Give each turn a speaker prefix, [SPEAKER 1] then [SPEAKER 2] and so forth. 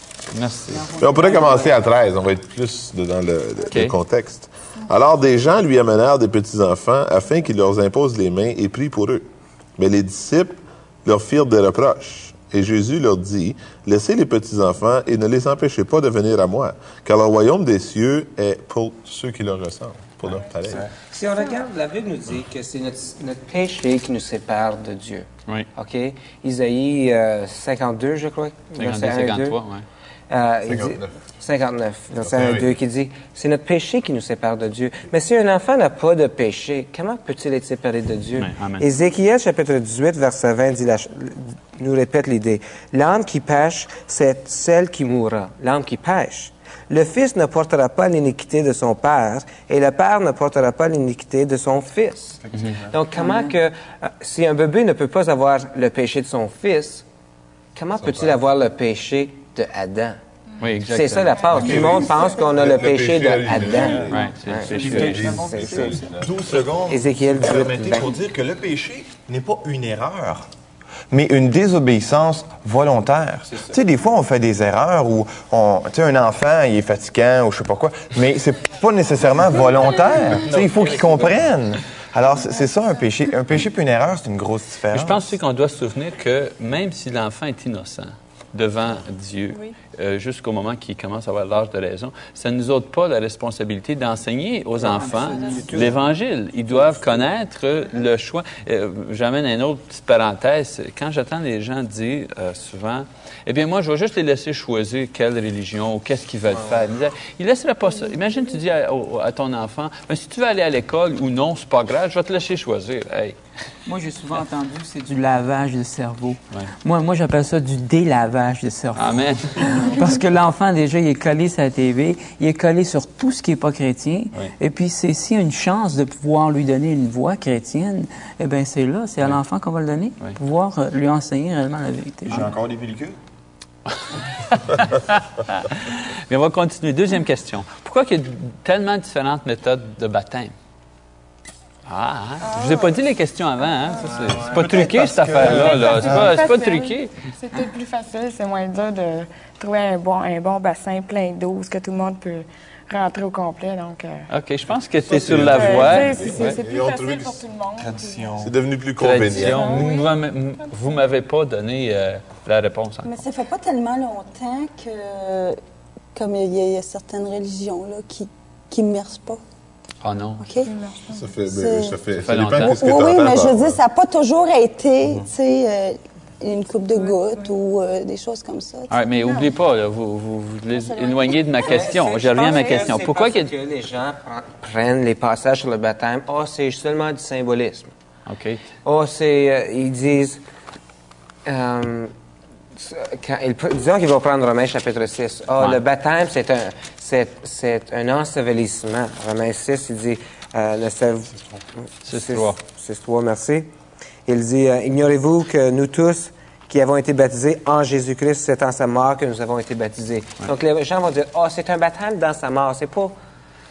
[SPEAKER 1] Merci.
[SPEAKER 2] Mais on pourrait commencer à 13, on va être plus dans le, le- contexte. Alors des gens lui amenèrent des petits-enfants afin qu'il leur impose les mains et prie pour eux. Mais les disciples leur firent des reproches. Et Jésus leur dit, Laissez les petits-enfants et ne les empêchez pas de venir à moi, car le royaume des cieux est pour ceux qui leur ressemblent, pour leur pareil.
[SPEAKER 3] Si on regarde, la Bible nous dit que c'est notre, notre péché qui nous sépare de Dieu.
[SPEAKER 1] Oui.
[SPEAKER 3] OK? Isaïe euh, 52, je crois.
[SPEAKER 1] 52,
[SPEAKER 3] verset 1 et 2.
[SPEAKER 1] 53, oui.
[SPEAKER 3] Euh, il dit-
[SPEAKER 2] 59.
[SPEAKER 3] 59, verset 1 et 2, qui dit C'est notre péché qui nous sépare de Dieu. Mais si un enfant n'a pas de péché, comment peut-il être séparé de Dieu?
[SPEAKER 1] Amen.
[SPEAKER 3] Ézéchiel, chapitre 18, verset 20, dit la nous répète l'idée L'âme qui pêche, c'est celle qui mourra. L'âme qui pêche. Le fils ne portera pas l'iniquité de son père et le père ne portera pas l'iniquité de son fils. Donc, comment que, euh, si un bébé ne peut pas avoir le péché de son fils, comment peut-il avoir le péché de Adam?
[SPEAKER 1] Oui.
[SPEAKER 3] C'est ça la part. Tout le monde pense qu'on a le,
[SPEAKER 2] Le
[SPEAKER 3] péché,
[SPEAKER 2] péché
[SPEAKER 3] de. Adam.
[SPEAKER 1] C'est.
[SPEAKER 3] C'est- c'est-
[SPEAKER 4] 12 secondes.
[SPEAKER 3] Ézéchiel 18,
[SPEAKER 4] Permettez
[SPEAKER 3] 20.
[SPEAKER 4] pour dire que le péché n'est pas une erreur, mais une désobéissance volontaire. Tu sais, des fois, on fait des erreurs où, on, tu sais, un enfant, il est fatigant ou je sais pas quoi, mais c'est pas nécessairement volontaire. Tu sais, il faut qu'il comprenne. Alors, c'est ça un péché. Un péché puis une erreur, c'est une grosse
[SPEAKER 1] Mais
[SPEAKER 4] différence.
[SPEAKER 1] je pense aussi qu'on doit se souvenir que même si l'enfant est innocent devant Dieu, euh, jusqu'au moment qu'il commence à avoir l'âge de raison, ça ne nous ôte pas la responsabilité d'enseigner aux enfants l'Évangile. Ils doivent connaître le choix. Euh, J'amène une autre petite parenthèse. Quand j'entends les gens dire euh, souvent, eh bien moi, je vais juste les laisser choisir quelle religion ou qu'est-ce qu'ils veulent faire. Ils ne laisseraient pas ça. Imagine, tu dis à, ton enfant, Ben, si tu veux aller à l'école ou non, c'est pas grave, je vais te laisser choisir. Hey.
[SPEAKER 5] Moi, j'ai souvent entendu c'est du lavage de cerveau. Moi, moi j'appelle ça du délavage de cerveau.
[SPEAKER 1] Amen.
[SPEAKER 5] Parce que l'enfant, déjà, il est collé sur la TV, il est collé sur tout ce qui n'est pas chrétien. Et puis, c'est s'il y a une chance de pouvoir lui donner une voix chrétienne, eh bien, c'est là, c'est à l'enfant qu'on va le donner,
[SPEAKER 1] Oui.
[SPEAKER 5] pouvoir euh, lui enseigner réellement la vérité.
[SPEAKER 4] J'ai encore des pellicules?
[SPEAKER 1] Mais on va continuer. Deuxième question. Pourquoi il y a tellement différentes méthodes de baptême? Ah, hein? je vous ai pas dit les questions avant. Hein? C'est, pas truqué, cette affaire-là. Là. C'est, pas, c'est pas truqué.
[SPEAKER 6] C'est peut-être plus facile, c'est moins dur de trouver un bon, un bon bassin plein d'eau, où ce que tout le monde peut rentrer au complet. Donc, euh,
[SPEAKER 1] OK, je pense que tu es
[SPEAKER 2] c'est
[SPEAKER 1] sur la
[SPEAKER 6] euh,
[SPEAKER 1] voie.
[SPEAKER 6] c'est, plus facile pour tout le monde.
[SPEAKER 4] Tradition.
[SPEAKER 2] C'est devenu plus
[SPEAKER 1] Tradition.
[SPEAKER 2] convenient.
[SPEAKER 1] Vous m'avez- Vous m'avez pas donné euh, la réponse. encore.
[SPEAKER 7] Mais ça fait pas tellement longtemps que, comme il y a, il y a certaines religions là, qui qui immersent pas.
[SPEAKER 1] Ah non.
[SPEAKER 7] OK?
[SPEAKER 2] Ça fait, ben, ça fait, ça
[SPEAKER 1] longtemps.
[SPEAKER 2] que
[SPEAKER 7] Oui, oui, mais je veux dire, ça n'a pas toujours été, tu sais, euh, une coupe de gouttes ou euh, des choses comme ça.
[SPEAKER 1] Ah, mais oubliez pas, là, vous, vous, vous les éloignez de ma question.
[SPEAKER 3] C'est-
[SPEAKER 1] Je reviens à ma
[SPEAKER 3] que
[SPEAKER 1] question. Pourquoi
[SPEAKER 3] parce que les gens pre- prennent les passages sur le baptême, oh, c'est seulement du symbolisme.
[SPEAKER 1] OK.
[SPEAKER 3] Oh, c'est, euh, ils disent, euh, quand pr- disons qu'ils vont prendre Romains chapitre 6. Oh,
[SPEAKER 1] Ouais.
[SPEAKER 3] le baptême, c'est un, c'est, c'est un ensevelissement. Romains 6, il dit, euh, ne savez-
[SPEAKER 1] 6.3.
[SPEAKER 3] 6.3, merci. Il dit, euh, ignorez-vous que nous tous, qui avons été baptisés en Jésus-Christ, c'est en sa mort que nous avons été baptisés. Donc, les gens vont dire, oh, c'est un baptême dans sa mort. C'est pas,